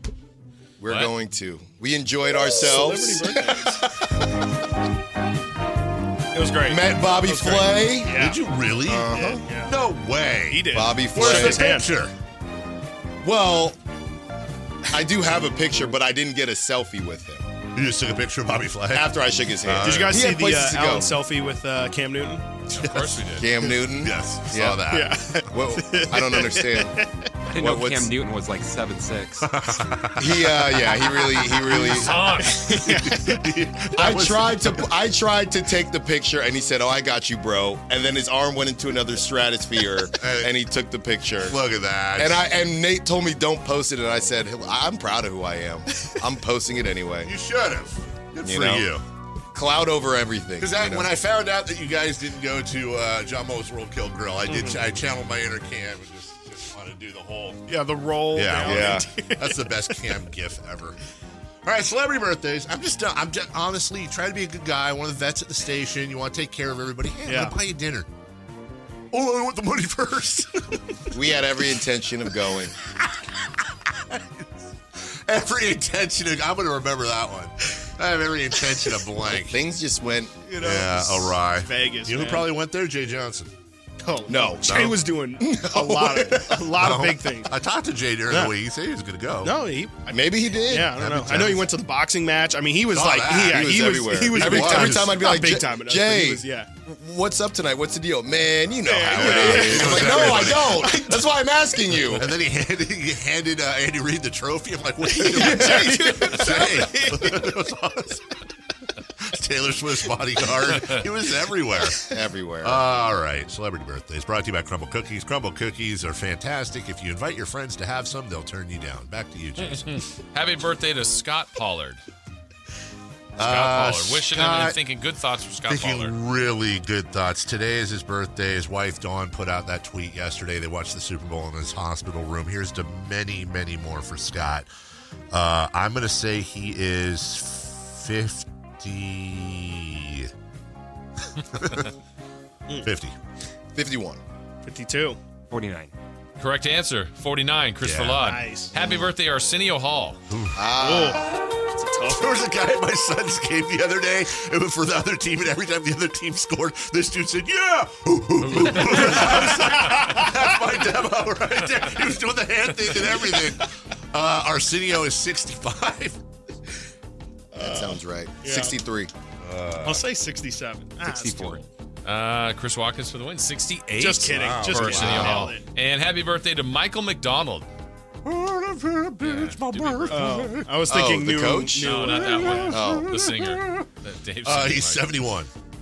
We're What? going to. We enjoyed ourselves. Celebrity birthdays. it was great. Met Bobby That was great. Flay. Yeah. Did you really? Uh-huh. Yeah. No way. He did. Bobby Where's Flay. the picture? Well, I do have a picture, but I didn't get a selfie with him You just took a picture of Bobby Flay. after I shook his hand. Did you guys He see had the uh, places to go. Allen selfie with uh, Cam Newton? Of course we did. Cam Newton? Yes, saw Yeah. that. Yeah. Well, I don't understand. I didn't know What- Cam what's- Newton was like seven six. He, uh, yeah, he really, he really. I tried to, I tried to take the picture, and he said, "Oh, I got you, bro." And then his arm went into another stratosphere, and he took the picture. Look at that. And I, and Nate told me don't post it, and I said, "I'm proud of who I am. I'm posting it anyway." You should have. Good for you. Cloud over everything. Because you know? when I found out that you guys didn't go to uh, John Moe's World Kill Grill, I did. Mhm. I channeled my inner Cam and just, just want to do the whole. Yeah, the roll. down yeah. That's the best Cam gif ever. All right, celebrity birthdays. I'm just, uh, I'm just honestly try to be a good guy. One of the vets at the station. You want to take care of everybody. Hey, I'm Yeah. gonna buy you dinner. Oh, I want the money first. we had every intention of going. every intention. Of, I'm gonna remember that one. I have every intention of blank. Things just went. You know, yeah, awry. Vegas, You know who man. probably went there? Jay Johnson. Oh No. Jay No. was doing a lot of a lot of No. big things. I talked to Jay during Yeah. the week. He said he was going to go. No, he maybe he did. Yeah, I don't That'd know. be I know he tough. went to the boxing match. I mean, he was Saw like, that. yeah, He was he was, everywhere. he was every, big time, every time. time I'd be Not like, big "J- time, but he Jay, was- yeah. what's up tonight? What's the deal, man? You know how yeah. it is. I'm like, no, I Everybody. don't. That's why I'm asking you. And then he handed, he handed uh, Andy Reid the trophy. I'm like, what? Jay, It was awesome. Taylor Swift's bodyguard. He was everywhere. Everywhere. All right. Celebrity birthdays brought to you by Crumble Cookies. Crumble Cookies are fantastic. If you invite your friends to have some, they'll turn you down. Back to you, Jason. Happy birthday to Scott Pollard. Scott Uh, Pollard. Wishing him Scott- and thinking good thoughts for Scott Thinking Pollard. really good thoughts. Today is his birthday. His wife Dawn put out that tweet yesterday. They watched the Super Bowl in his hospital room. Here's to many, many more for Scott. Uh, I'm going to say he is 50. 50. 51. 52. 49. Correct answer 49, Christopher Yeah. Laud. Nice. Happy birthday, Arsenio Hall. It's a tough there was a guy at my son's game the other day. It was for the other team, and every time the other team scored, this dude said, "Yeah." I was like, That's my demo right there. He was doing the hand thing and everything. Uh, Arsenio is 65. That sounds right. Yeah. 63. I'll say 67. Ah, it's too- Uh, Chris Watkins for the win, 68. Just kidding. Wow. Just for kidding. Arsenio Wow. Hall. Nailed And happy birthday to Michael McDonald. It's my birthday. Oh, I was thinking Oh, the new coach? New, No, not that one. Oh. The singer. That Dave Uh, Singer he's liked. 71.